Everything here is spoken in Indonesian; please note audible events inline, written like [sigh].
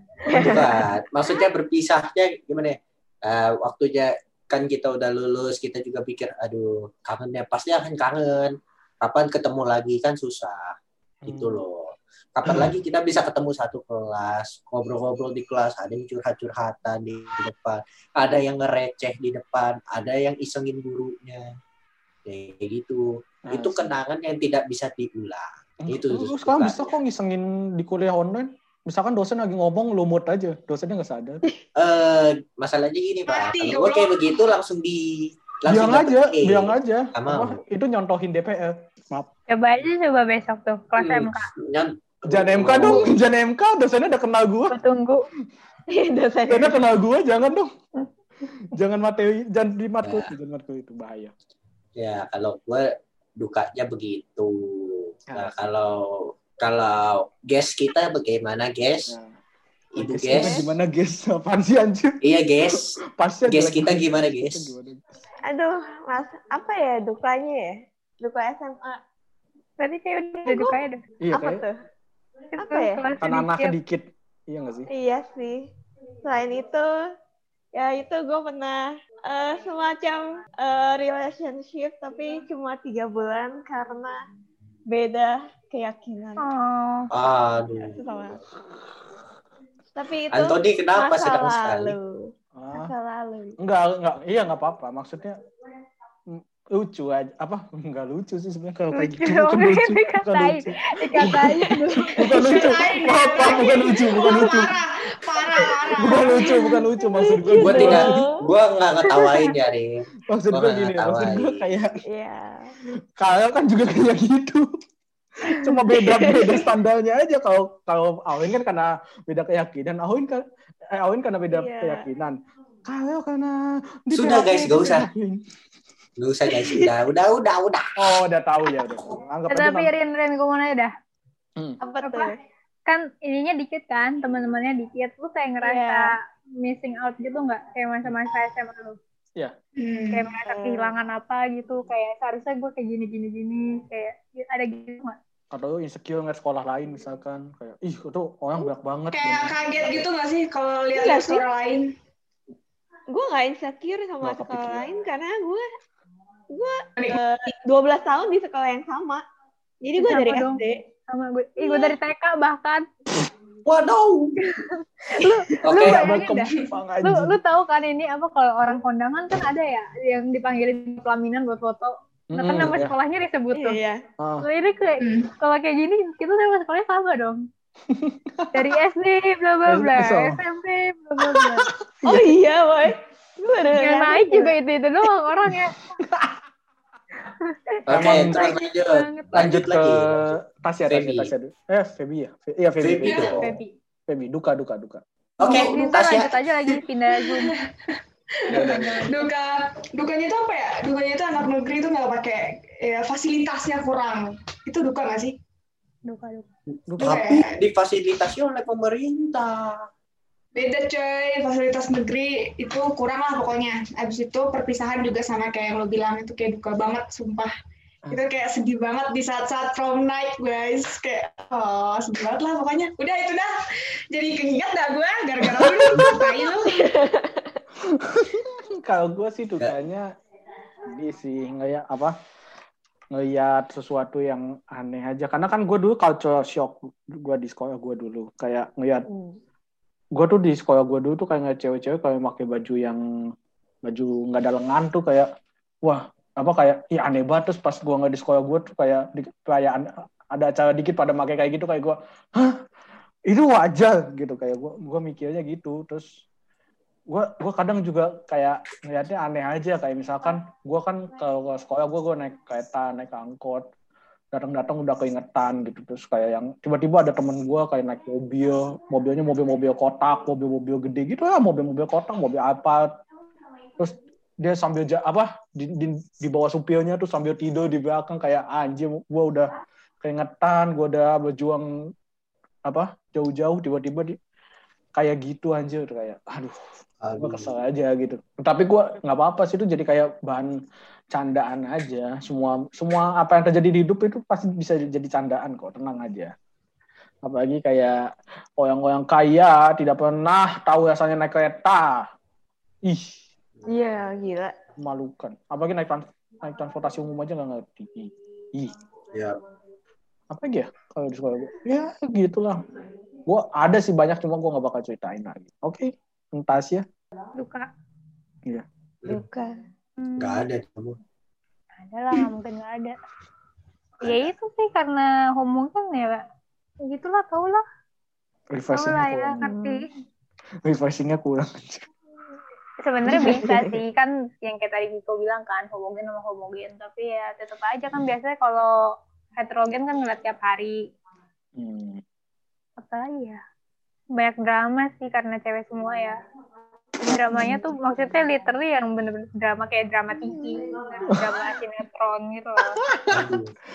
Bukan. Maksudnya berpisahnya gimana ya? Eh, waktunya kan kita udah lulus, kita juga pikir, aduh, kangen ya. Pasti akan kangen. Kapan ketemu lagi kan susah. Gitu Hmm. loh. Kapan lagi kita bisa ketemu satu kelas, ngobrol-ngobrol di kelas, ada yang curhat-curhatan di depan, ada yang ngereceh di depan, ada yang isengin gurunya. Kayak gitu. Nah, Itu kenangan yang tidak bisa diulang. itu Lu sekarang sukanya. bisa kok ngisengin di kuliah online. Misalkan dosen lagi ngomong, lu mute aja. Dosennya nggak sadar. Eh, masalahnya gini, Pak. Mati, Kalau gue kayak goblok. begitu langsung di Bilang dapet aja, E. bilang aja. Apa, itu nyontohin DPR. Maaf. Coba aja coba besok tuh kelas Hmm, MK. nyan- Jangan MK dong, jangan MK. Dosennya udah kenal gua. Gua tunggu. Dosen. [laughs] Dosennya kenal gua, jangan dong. Jangan materi, jangan di matkul, Ya. jangan matkul itu bahaya. Ya, kalau gue dukanya begitu. Nah, Ya. kalau kalau guest kita bagaimana, guys? Nah, Ibu guys, guys? gimana guys? Apaan sih anjir? Iya, guys. Pasti Guys kita gimana, guys? Aduh, mas, apa ya dukanya ya? Duka SMA. Tadi kayak udah ada dukanya deh. Iya, apa kayak tuh? Itu Apa ya? anak-anak sedikit. Iya nggak sih? Iya sih. Selain itu, ya itu gue pernah eh, semacam eh, relationship tapi cuma tiga bulan karena beda keyakinan. Oh, Aduh. Itu sama. Tapi itu Antoni kenapa masa sedang sekali? Ah, lalu. enggak, enggak, iya nggak apa-apa. Maksudnya lucu aja. Apa? Enggak lucu sih sebenarnya kalau kayak Lucu. gitu. Bukan lucu. Bukan Dikatain. lucu. dikatain. Bukan lucu. Maaf, bukan lucu, bukan lucu. parah. Bukan lucu, bukan lucu maksud gue. Gue tidak, gue nggak ngetawain ya, Rin. Maksud gua gue gini, maksud gue kayak Iya. Kalian kan juga kayak gitu. Cuma [laughs] beda beda standarnya aja. Kalau kalau Awin kan karena beda keyakinan, Awin kan eh, Awin karena beda Iya. keyakinan. Kalau karena Sudah, guys, gak usah. Gak usah guys, udah, udah, udah, udah. Oh, udah tahu ya, udah. Anggap aja Tapi. Rin, Rin, gue mau nanya dah. Apa tuh? Apa? Kan ininya dikit kan, teman-temannya dikit. Lu kayak ngerasa Iya. missing out gitu nggak? Kayak masa-masa SMA lu. Iya. Hmm. Kayak merasa kehilangan apa gitu. Kayak seharusnya gue kayak gini-gini gini. Kayak ada gitu nggak? atau lu insecure ngeliat sekolah lain misalkan kayak ih itu orang banyak banget Kayak kaget gitu gak sih kalau Iya lihat sih. sekolah lain? Gue gak insecure sama Nggak sekolah kepikiran. lain karena gue gue eh, 12 tahun di sekolah yang sama. Jadi gue dari dong. SD. Sama gue. Ih, gue dari TK bahkan. Waduh. Lu, Oke, lu bayangin dah. Lu, lu tahu kan ini apa kalau orang kondangan kan ada ya yang dipanggilin pelaminan buat foto. Nah kan Hmm, nama ya. sekolahnya disebut tuh. Iya. Ah. Nah, ini kayak Hmm. kalau kayak gini kita sama sekolahnya sama dong. [laughs] Dari SD bla bla bla. SMP bla bla bla. Oh iya, boy. Yang naik juga itu itu doang orangnya. [laughs] [laughs] Oke, Emang terus lanjut. banget. Lanjut ke lagi. Tasya Tasya Feby. Tasya eh Feby ya Fe- iya Feby Feby duka duka duka Oke, ntar Tasya. lanjut aja lagi pindah zoom. [laughs] Duka, dukanya itu apa ya? Dukanya itu anak negeri itu nggak pakai ya, fasilitasnya kurang. Itu duka nggak sih? Duka duka. duka Tapi difasilitasi oleh pemerintah. Beda coy, fasilitas negeri itu kurang lah pokoknya. Abis itu perpisahan juga sama kayak yang lo bilang itu kayak duka banget, sumpah. Itu kayak sedih banget di saat-saat prom night guys. Kayak, oh sedih banget lah pokoknya. Udah itu dah. Jadi keinget dah gue, gara-gara lu, tai lu. [laughs] kalau gue sih dukanya ini sih ngeliat apa ngeliat sesuatu yang aneh aja karena kan gue dulu culture shock gue di sekolah gue dulu kayak ngeliat Hmm. Gue tuh di sekolah gue dulu tuh kayak ngeliat cewek-cewek kayak pakai baju yang baju nggak ada lengan tuh kayak wah apa kayak ya aneh banget. Terus pas gue nggak di sekolah gue tuh kayak di perayaan ada acara dikit pada pakai kayak gitu kayak gue hah? Itu wajar? Gitu kayak gue gue mikirnya gitu. Terus gue gue kadang juga kayak ngeliatnya aneh aja. Kayak misalkan gue kan kalau ke sekolah gue gue naik kereta naik angkot datang-datang udah keingetan gitu. Terus kayak yang tiba-tiba ada temen gue kayak naik mobil. Mobilnya mobil-mobil kotak mobil-mobil gede gitu ya mobil-mobil kotak mobil apa terus dia sambil apa di, di, di bawah supirnya tuh sambil tidur di belakang kayak anjir gue udah keingetan gue udah berjuang apa jauh-jauh tiba-tiba di kayak gitu anjir. Kayak aduh gue Aduh. kesel aja gitu. Tapi gue nggak apa-apa sih itu jadi kayak bahan candaan aja. Semua semua apa yang terjadi di hidup itu pasti bisa jadi candaan kok. Tenang aja. Apalagi kayak orang-orang kaya tidak pernah tahu rasanya naik kereta. Ih. Iya, gila. memalukan. Apalagi naik trans- naik transportasi umum aja nggak ngerti. Ih, ih Ya, apa lagi ya kalau di sekolah gue ya gitulah gue ada sih banyak cuma gue nggak bakal ceritain lagi oke entas ya Luka. Luka. Hmm, nggak ada kamu. ada lah, mungkin nggak ada. Ya itu sih karena homo kan ya, gitulah tau lah, tau lah ya, kurang ngerti. refreshingnya kurang Sebenarnya [laughs] bisa sih kan yang kayak tadi Kiko bilang kan homogen sama homogen, tapi ya tetap aja kan biasanya kalau heterogen kan ngeliat tiap hari, Hmm. Apalagi ya banyak drama sih karena cewek semua ya. Dramanya tuh maksudnya literally yang bener-bener drama kayak drama TV, drama sinetron gitu loh.